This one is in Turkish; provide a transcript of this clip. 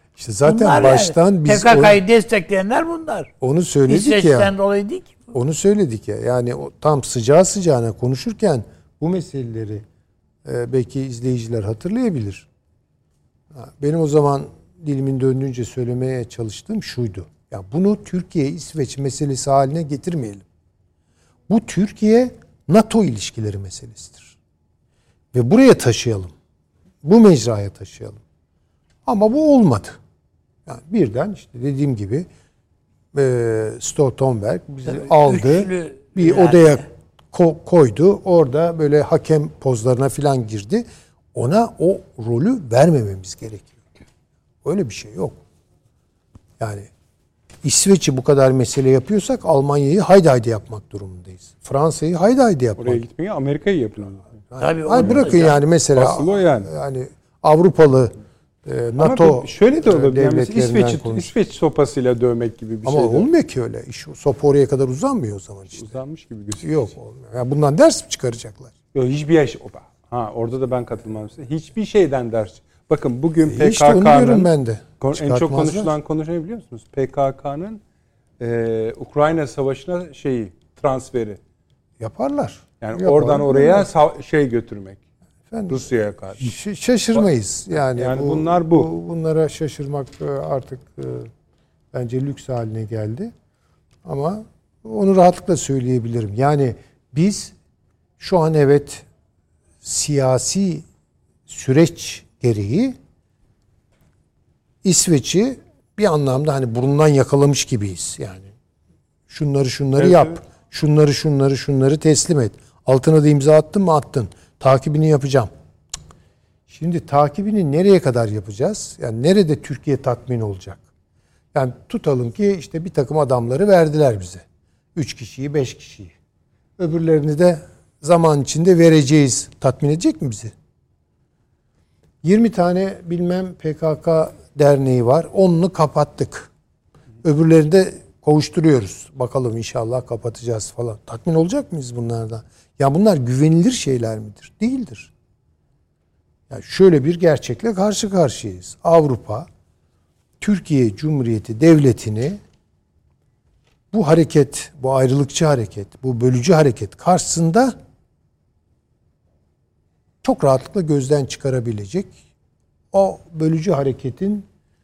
İşte zaten Bunlar baştan yani. biz PKK'yı destekleyenler bunlar. onu söyledik İsveç'ten ya. dolayı değil ki. Onu söyledik ya. Yani o tam sıcağı sıcağına konuşurken bu meseleleri e, belki izleyiciler hatırlayabilir. Ha, Benim o zaman dilimin döndüğünce söylemeye çalıştığım şuydu. Ya bunu Türkiye İsveç meselesi haline getirmeyelim. Bu Türkiye NATO ilişkileri meselesidir. Ve buraya taşıyalım. Bu mecraya taşıyalım. Ama bu olmadı. Yani birden işte dediğim gibi e, Stoltenberg bizi Tabii, aldı. üçlü bir yani. odaya ko- koydu. Orada böyle hakem pozlarına falan girdi. Ona o rolü vermememiz gerekiyor. Öyle bir şey yok. Yani İsveç'i bu kadar mesele yapıyorsak Almanya'yı haydi haydi yapmak durumundayız. Fransa'yı haydi haydi yapmak. oraya gitmeyi Amerika'yı yapın. Tabii Hayır, bırakın hocam. yani mesela Asıl o yani. yani Avrupalı NATO Ama şöyle de olabilir. Yani konuş- İsveç sopasıyla dövmek gibi bir Ama şey de olmuyor ki öyle. İş sopa oraya kadar uzanmıyor o zaman işte. uzanmış gibi gözüküyor. Yok olmuyor. Yani bundan ders mi çıkaracaklar? Yok hiçbir yaş oba. Ha orada da ben katılmam size. Hiçbir şeyden ders. Bakın bugün E işte onu diyorum PKK'nın ben de. en çok konuşulan konu ne biliyor musunuz? PKK'nın e, Ukrayna savaşına şeyi transferi. Yaparlar. Yani Yaparlar. oradan oraya şey götürmek. Efendim, Rusya'ya karşı. şaşırmayız. Yani, Yani bunlar bu. Bunlara şaşırmak e, artık e, bence lüks haline geldi. Ama onu rahatlıkla söyleyebilirim. Yani biz şu an evet siyasi süreç gereği İsveç'i bir anlamda hani burundan yakalamış gibiyiz yani. Şunları şunları Evet, yap. Şunları şunları şunları teslim et. Altına da imza attın mı attın. Takibini yapacağım. Şimdi takibini nereye kadar yapacağız? Yani nerede Türkiye tatmin olacak? Yani tutalım ki işte bir takım adamları verdiler bize. Üç kişiyi, beş kişiyi. Öbürlerini de zaman içinde vereceğiz. Tatmin edecek mi bizi? 20 tane bilmem PKK derneği var. Onunu kapattık. Öbürlerini de kovuşturuyoruz. Bakalım inşallah kapatacağız falan. Tatmin olacak mıyız bunlardan? Ya bunlar güvenilir şeyler midir? Değildir. Ya şöyle bir gerçekle karşı karşıyayız. Avrupa Türkiye Cumhuriyeti Devleti'ni bu hareket, bu ayrılıkçı hareket, bu bölücü hareket karşısında çok rahatlıkla gözden çıkarabilecek o bölücü hareketin